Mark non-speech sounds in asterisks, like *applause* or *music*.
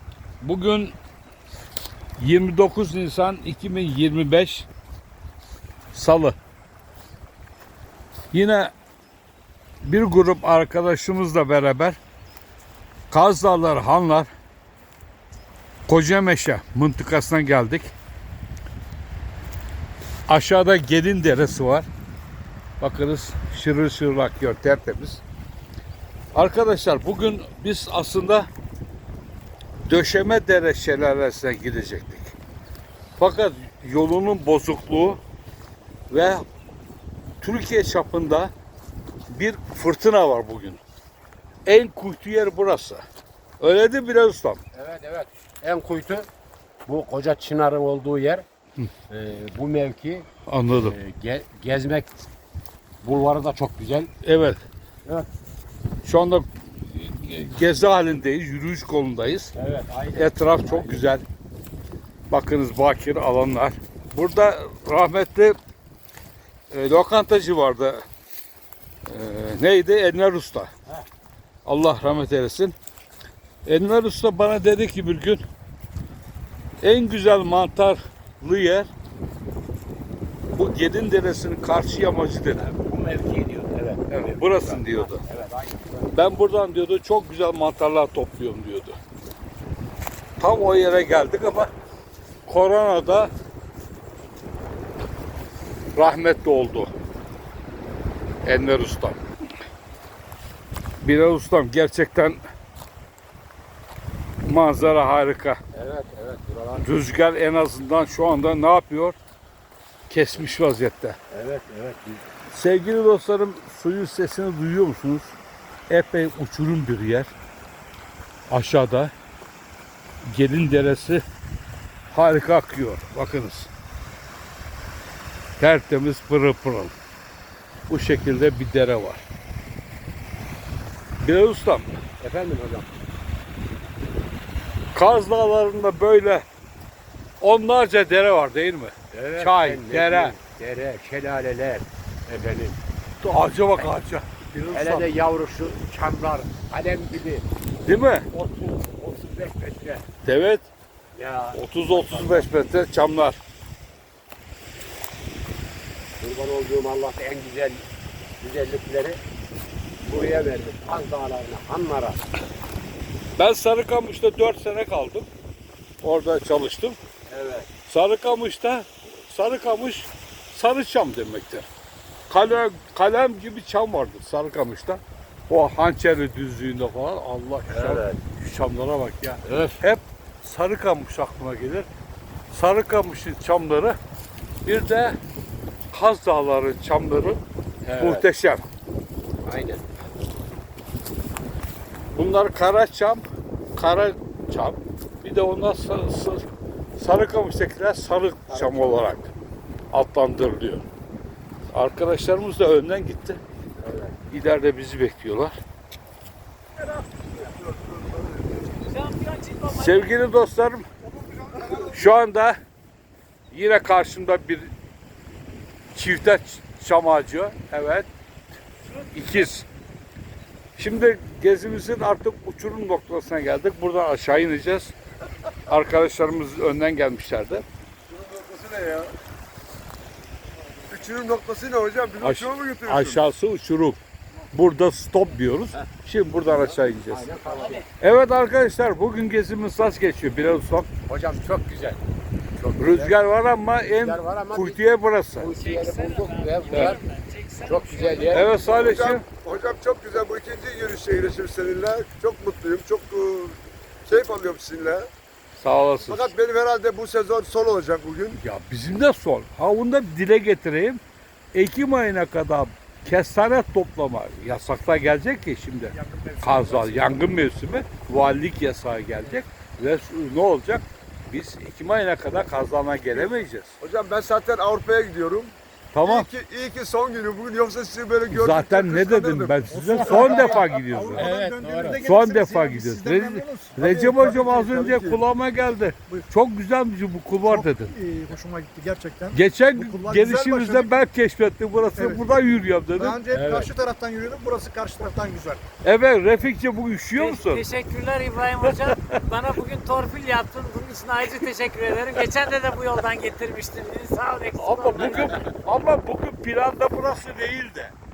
bugün 29 Nisan 2025 Salı. Yine bir grup arkadaşımızla beraber Kaz Dağları Hanlar Kocameşe mıntıkasına geldik. Aşağıda Gelin Deresi var. Bakınız şırıl şırıl akıyor tertemiz. Arkadaşlar bugün biz aslında Döşeme Dere Şelalesi'ne gidecektik. Fakat yolunun bozukluğu ve Türkiye çapında bir fırtına var bugün. En kuytu yer burası. Öyle değil Bilal Ustam? Evet evet. En kuytu bu koca çınarın olduğu yer. Ee, bu mevki Anladım. e, ge- gezmek bulvarı da çok güzel. Evet. Evet. Şu anda gezi halindeyiz, yürüyüş kolundayız. Evet aynen. Etraf çok güzel. Bakınız bakir alanlar. Burada rahmetli e, lokantacı vardı. E, neydi? Enver Usta. Allah rahmet eylesin. Enver Usta bana dedi ki bir gün en güzel mantarlı yer bu Gedin Deresi'nin karşı yamacı dedi. Bu mevki Evet. Evet, burasın diyordu. Evet aynen. Ben buradan diyordu çok güzel mantarlar topluyorum diyordu. Tam o yere geldik ama koronada rahmetli oldu. Enver Ustam. Bilal Ustam gerçekten manzara harika. Evet evet. Buralar. Rüzgar en azından şu anda ne yapıyor? Kesmiş vaziyette. Evet evet. Sevgili dostlarım suyun sesini duyuyor musunuz? Epey uçurum bir yer. Aşağıda Gelin Deresi harika akıyor. Bakınız. Tertemiz pırıl pırıl. Bu şekilde bir dere var. Bilal Ustam, Efendim hocam. Kaz Dağları'nda böyle onlarca dere var değil mi? Evet. Çay, dere. Dere, şelaleler. Efendim. Ağaca bak ağaca. Bilal Hele de yavrusu çamlar. Kalem gibi. Değil mi? 30, 35 metre. Evet. Ya 30-35 metre çamlar. kurban olduğum Allah en güzel güzellikleri buraya verdi. Az dağlarına, Hanlara. Ben Sarıkamış'ta 4 sene kaldım. Orada çalıştım. Evet. Sarıkamış'ta Sarıkamış sarıçam demektir. Kalem, kalem gibi çam vardır Sarıkamış'ta. O hançerli düzlüğünde falan Allah şu, Evet. şu çamlara bak ya. Evet. Hep Sarıkamış aklıma gelir. Sarıkamış'ın çamları bir de Kaz Dağları çamları Evet. muhteşem. Aynen. Bunlar kara çam, kara çam. Bir de onlar sarı, sarı, sarı çam olarak adlandırılıyor. Arkadaşlarımız da önden gitti. İleride bizi bekliyorlar. Sevgili dostlarım, şu anda yine karşımda bir çifte çam ağacı. Evet. İkiz. Şimdi gezimizin artık uçurum noktasına geldik. Buradan aşağı ineceğiz. Arkadaşlarımız önden gelmişlerdi. noktası ne ya? Uçurum noktası ne hocam? Bizi Aş- uçuruma mı götürüyorsun? aşağısı uçurum. Burada stop diyoruz. Şimdi buradan aşağı tamam. Evet arkadaşlar bugün gezimiz nasıl geçiyor? Biraz son. Hocam çok güzel. Çok güzel. Rüzgar var ama en Rüzgar var ama kuytuya burası. Bu işi yeri bulduk ve bunlar çok güzel yer. Evet Salih'ciğim. Hocam, hocam çok güzel. Bu ikinci görüşe girişim seninle. Çok mutluyum. Çok e, keyif alıyorum sizinle. Sağ olasın. Fakat benim herhalde bu sezon son olacak bugün. Ya bizim de son. Ha bunu da dile getireyim. Ekim ayına kadar kestane toplama yasaklar gelecek ki şimdi. Kazal, yangın mevsimi, valilik yasağı gelecek. Ve ne olacak? Biz Ekim ayına kadar kazlama gelemeyeceğiz. Hocam ben zaten Avrupa'ya gidiyorum. Tamam. İyi ki, iyi ki son günü bugün yoksa sizi böyle gördüm. Zaten çok ne dedim ben size? Son defa gidiyoruz. Evet, Son defa gidiyoruz. Re- Recep Tabii hocam az önce kulağıma geldi. Buyur. Çok güzelmiş bu kulvar dedin. Ee, hoşuma gitti gerçekten. Geçen gelişimizde ben keşfettim burası. Evet. Buradan yürüyorum dedim. Daha önce hep karşı taraftan yürüyorduk. Burası karşı taraftan güzel. Evet Refikçe bu üşüyor Te- musun? Teşekkürler İbrahim Hocam. *laughs* Bana bugün torpil yaptın. Bunun için ayrıca teşekkür ederim. Geçen de de bu yoldan getirmiştin. Sağ ol eksik Ama olma. bugün ama bugün planda burası değildi.